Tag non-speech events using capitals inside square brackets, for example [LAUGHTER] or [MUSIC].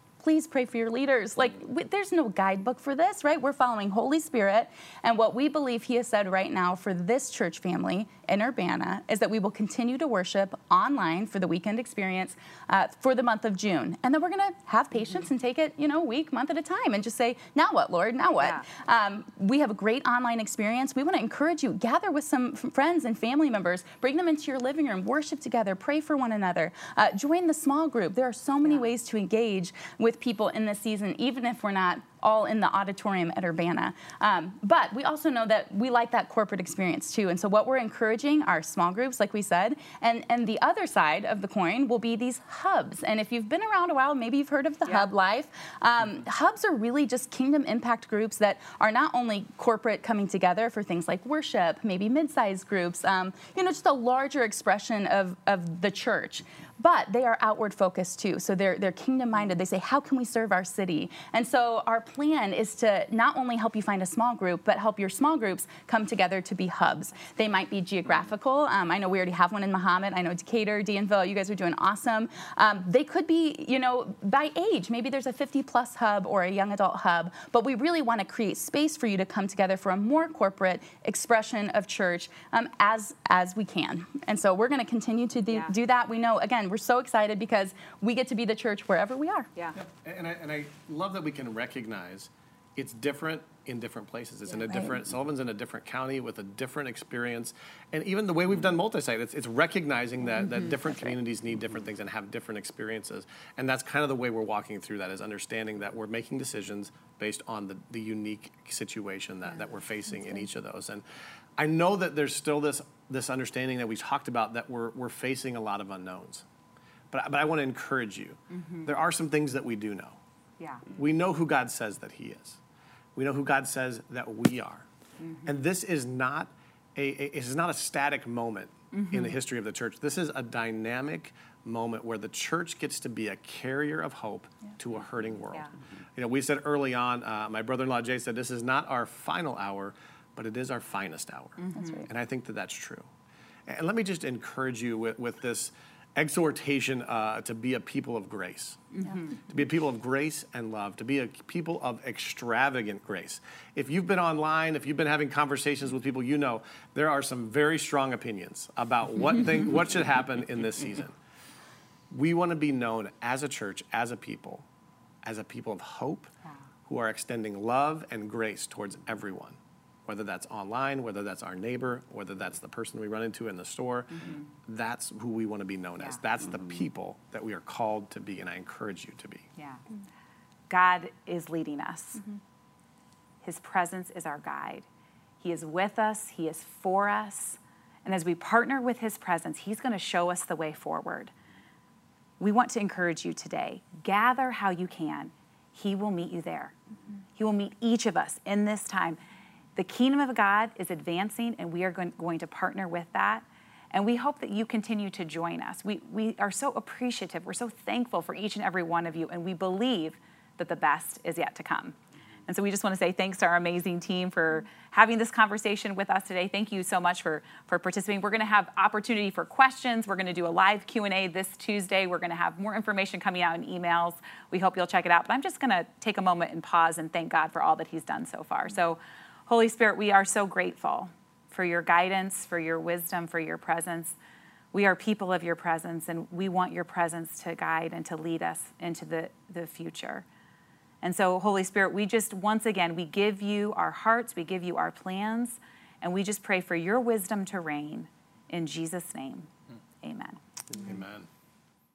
please pray for your leaders. Like, we, there's no guidebook for this, right? We're following Holy Spirit. And what we believe He has said right now for this church family in Urbana is that we will continue to worship online for the weekend experience uh, for the month of June. And then we're going to have patience and take it, you know, week, month at a time and just say, now what, Lord? Now what? Yeah. Um, we have a great online experience. We want to encourage you, gather with some friends and family members, bring them into your living room, worship together, pray for one another, uh, join the small group. There are so many yeah. ways to engage with with people in this season, even if we're not all in the auditorium at Urbana. Um, but we also know that we like that corporate experience too. And so what we're encouraging are small groups, like we said, and, and the other side of the coin will be these hubs. And if you've been around a while, maybe you've heard of the yeah. Hub Life. Um, hubs are really just kingdom impact groups that are not only corporate coming together for things like worship, maybe mid-sized groups, um, you know, just a larger expression of, of the church but they are outward focused too. So they're, they're kingdom minded. They say, how can we serve our city? And so our plan is to not only help you find a small group, but help your small groups come together to be hubs. They might be geographical. Um, I know we already have one in Mahomet. I know Decatur, Danville, you guys are doing awesome. Um, they could be, you know, by age. Maybe there's a 50 plus hub or a young adult hub, but we really want to create space for you to come together for a more corporate expression of church um, as, as we can. And so we're going to continue to do, yeah. do that. We know, again, we're so excited because we get to be the church wherever we are. Yeah. yeah. And, I, and I love that we can recognize it's different in different places. It's yeah, in a different, right. Sullivan's in a different county with a different experience. And even the way we've done multi-site, it's, it's recognizing that, mm-hmm. that different that's communities right. need different things and have different experiences. And that's kind of the way we're walking through that is understanding that we're making decisions based on the, the unique situation that, yeah. that we're facing that's in right. each of those. And I know that there's still this, this understanding that we talked about that we're, we're facing a lot of unknowns. But, but I want to encourage you. Mm-hmm. There are some things that we do know. Yeah. We know who God says that He is. We know who God says that we are. Mm-hmm. And this is not a, a, it is not a static moment mm-hmm. in the history of the church. This is a dynamic moment where the church gets to be a carrier of hope yeah. to a hurting world. Yeah. You know, we said early on, uh, my brother-in-law Jay said, this is not our final hour, but it is our finest hour. Mm-hmm. Right. And I think that that's true. And let me just encourage you with, with this exhortation uh, to be a people of grace, mm-hmm. to be a people of grace and love, to be a people of extravagant grace. If you've been online, if you've been having conversations with people, you know there are some very strong opinions about what [LAUGHS] thing, what should happen in this season. We want to be known as a church, as a people, as a people of hope, who are extending love and grace towards everyone whether that's online, whether that's our neighbor, whether that's the person we run into in the store. Mm-hmm. That's who we want to be known yeah. as. That's mm-hmm. the people that we are called to be, and I encourage you to be. Yeah. God is leading us. Mm-hmm. His presence is our guide. He is with us, He is for us. And as we partner with His presence, He's going to show us the way forward. We want to encourage you today gather how you can. He will meet you there. Mm-hmm. He will meet each of us in this time. The kingdom of God is advancing, and we are going, to partner with that. And we hope that you continue to join us. We, we are so appreciative. We're so thankful for each and every one of you, and we believe that the best is yet to come. And so we just want to say thanks to our amazing team for having this conversation with us today. Thank you so much for, for participating. We're going to have opportunity for questions. We're going to do a live Q&A this Tuesday. We're going to have more information coming out in emails. We hope you'll check it out. But I'm just going to take a moment and pause and thank God for all that he's done so far. So Holy Spirit, we are so grateful for your guidance, for your wisdom, for your presence. We are people of your presence, and we want your presence to guide and to lead us into the, the future. And so, Holy Spirit, we just, once again, we give you our hearts, we give you our plans, and we just pray for your wisdom to reign. In Jesus' name, amen. Amen.